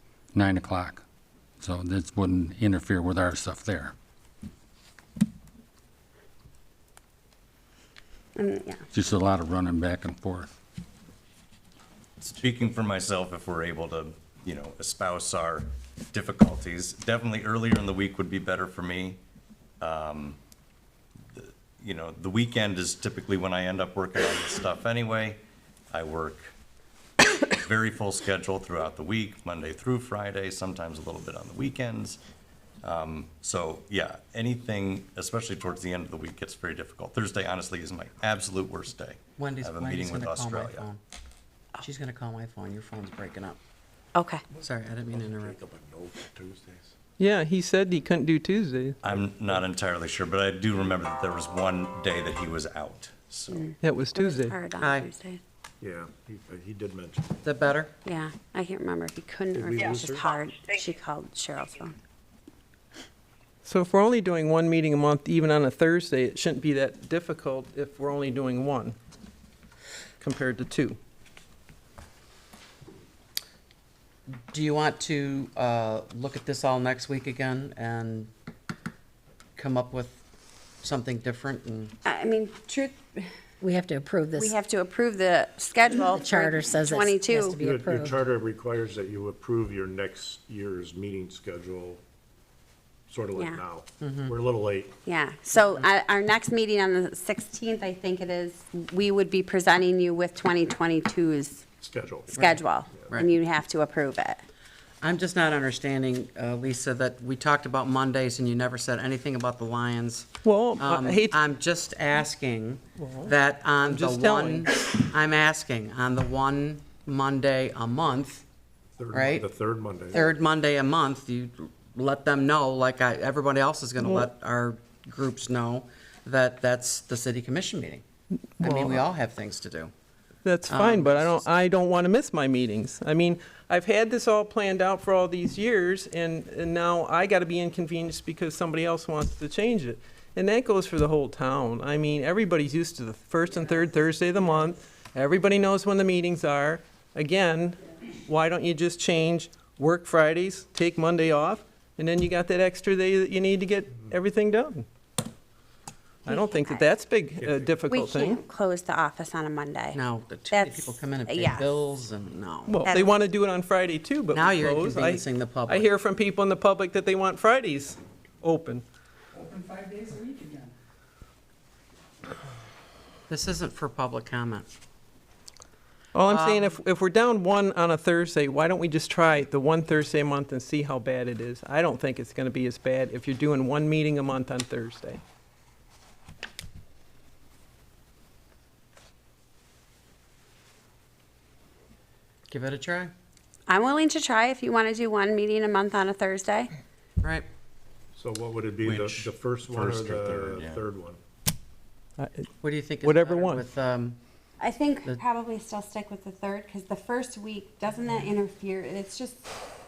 9 o'clock. So this wouldn't interfere with our stuff there. Um, yeah. Just a lot of running back and forth. Speaking for myself, if we're able to, you know, espouse our difficulties, definitely earlier in the week would be better for me. Um, the- You know, the weekend is typically when I end up working on this stuff anyway. I work very full schedule throughout the week, Monday through Friday, sometimes a little bit on the weekends. Um, So, yeah, anything, especially towards the end of the week, gets very difficult. Thursday honestly is my absolute worst day. I Wendy's, have a meeting Wendy's with gonna call my Australia. phone. She's gonna call my phone. Your phone's breaking up. Okay. Sorry, I didn't mean to interrupt. Yeah, he said he couldn't do Tuesdays. I'm not entirely sure, but I do remember that there was one day that he was out, so. That was Tuesday. Hard Aye. on Tuesday. Yeah, he, uh, he did mention. Is that better? Yeah, I can't remember if he couldn't or if it was lose just her? hard. She called Cheryl's phone. So if we're only doing one meeting a month, even on a Thursday, it shouldn't be that difficult if we're only doing one compared to two. Do you want to, uh, look at this all next week again and come up with something different and? I I mean, truth, We have to approve this. we have to approve the schedule. The charter for says it has to be- Twenty-two. Your your approved. charter requires that you approve your next year's meeting schedule, sort of like Yeah. now. Mm-hmm. We're a little late. Yeah, so uh, our next meeting on the sixteenth, I think it is, we would be presenting you with 2022's Schedule. schedule. Right. And you have to approve it. I'm just not understanding, uh, Lisa, that we talked about Mondays and you never said anything about the Lions. Well, I Um, hate- I'm just asking that on the just one, I'm asking, on the one Monday a month, Third- Right. The third Monday. third Monday a month, you let them know, like I, everybody else is gonna let our groups know, that that's the city commission meeting. I mean, we all have things to do. That's fine, but I don't, I don't want to miss my meetings. I mean, I've had this all planned out for all these years, and, and now I got to be inconvenienced because somebody else wants to change it. And that goes for the whole town. I mean, everybody's used to the first and third Thursday of the month. Everybody knows when the meetings are. Again, why don't you just change work Fridays, take Monday off, and then you got that extra day that you need to get everything done? I don't think that that's big, a We difficult thing. can't close the office on a Monday. Now, the two That's- people come in and pay yes. bills and no. Well, they That's- want to do it on Friday too, but Now we you're close. I- inconveniencing the public. I hear from people in the public that they want Fridays open. This isn't for public comment. All Um, I'm saying, if, if we're down one on a Thursday, why don't we just try the one Thursday a month and see how bad it is? I don't think it's going to be as bad if you're doing one meeting a month on Thursday. Give it a try, I'm willing to try if you want to do one meeting a month on a Thursday. right? So what would it be, the, Which- the first one or first or third, the yeah. third one? I- What do you think is Whatever better one. with, um, I The- think probably still stick with the third, because the first week, doesn't that interfere? It's just,